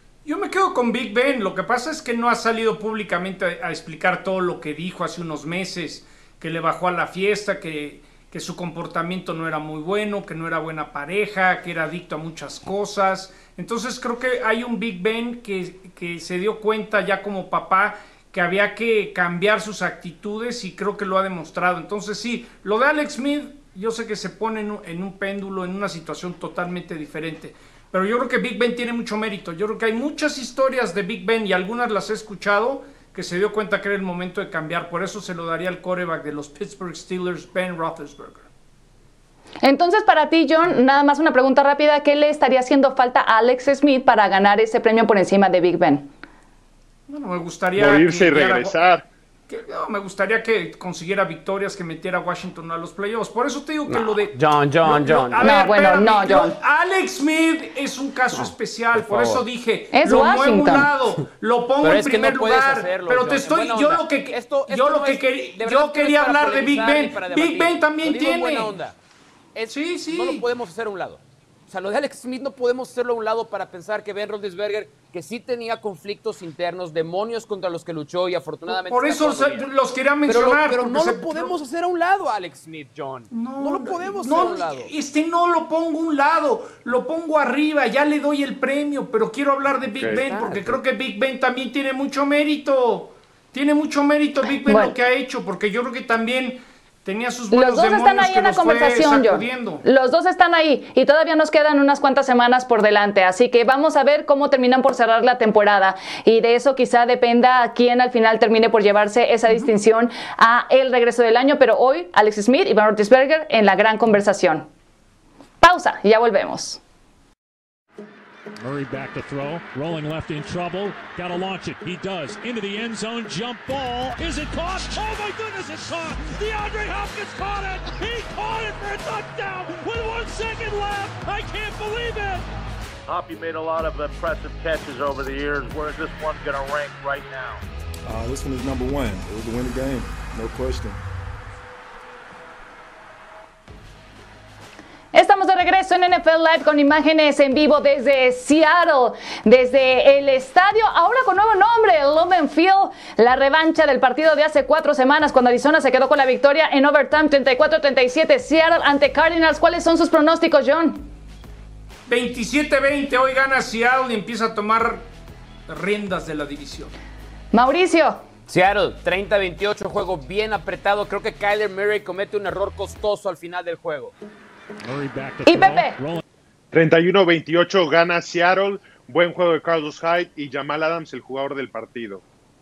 Yo me quedo con Big Ben. Lo que pasa es que no ha salido públicamente a explicar todo lo que dijo hace unos meses que le bajó a la fiesta, que, que su comportamiento no era muy bueno, que no era buena pareja, que era adicto a muchas cosas. Entonces creo que hay un Big Ben que, que se dio cuenta ya como papá que había que cambiar sus actitudes y creo que lo ha demostrado. Entonces sí, lo de Alex Smith yo sé que se pone en un, péndulo, en una situación totalmente diferente. pero yo creo que Big Ben tiene mucho mérito. Yo creo que hay muchas historias de Big Ben y algunas las he escuchado que se dio cuenta que era el momento de cambiar. Por eso se lo daría al coreback de los Pittsburgh Steelers, Ben Roethlisberger. Entonces, para ti, John, nada más una pregunta rápida. ¿Qué le estaría haciendo falta a Alex Smith para ganar ese premio por encima de Big Ben? Bueno, me gustaría... Morirse y regresar me gustaría que consiguiera victorias, que metiera a Washington a los playoffs. Por eso te digo que lo de. John, John, John. no, bueno, no, John. Alex Smith es un caso especial, por, eso dije. Es lo Washington. muevo un lado, lo pongo en primer lugar. pero te estoy. yo lo que. yo lo que quería. Yo quería hablar de Big Ben. Big Ben también tiene. sí, sí. No lo podemos hacer a un lado. O sea, lo de Alex Smith no podemos hacerlo a un lado para pensar que Ben Roethlisberger, que sí tenía conflictos internos, demonios contra los que luchó y afortunadamente... Por eso los quería mencionar. Pero, no lo podemos hacer a un lado, Alex Smith, John. No, lo podemos hacer a un lado. Este no lo pongo a un lado, lo pongo arriba, ya le doy el premio, pero quiero hablar de Big Ben porque creo que Big Ben también tiene mucho mérito. Tiene mucho mérito Big Ben lo que ha hecho, porque yo creo que también Tenía sus los dos están ahí en la conversación, yo. Los dos están ahí y todavía nos quedan unas cuantas semanas por delante, así que vamos a ver cómo terminan por cerrar la temporada y de eso quizá dependa quién al final termine por llevarse esa distinción a el regreso del año, pero hoy Alex Smith y Van Roethlisberger en la gran conversación. Pausa y ya volvemos. Murray back to throw, rolling left in trouble. Got to launch it. He does. Into the end zone, jump ball. Is it caught? Oh my goodness, it's caught. DeAndre Hopkins caught it. He caught it for a touchdown with one second left. I can't believe it. Hoppy made a lot of impressive catches over the years. Where is this one going to rank right now? Uh, this one is number one. It was the winning game, no question. Estamos de regreso en NFL Live con imágenes en vivo desde Seattle, desde el estadio, ahora con nuevo nombre, Lumen Field, la revancha del partido de hace cuatro semanas cuando Arizona se quedó con la victoria en overtime 34-37, Seattle ante Cardinals. ¿Cuáles son sus pronósticos, John? 27-20, hoy gana Seattle y empieza a tomar riendas de la división. Mauricio. Seattle, 30-28, juego bien apretado. Creo que Kyler Murray comete un error costoso al final del juego. Y Pepe. 31-28 gana Seattle. Buen juego de Carlos Hyde y Jamal Adams, el jugador del partido.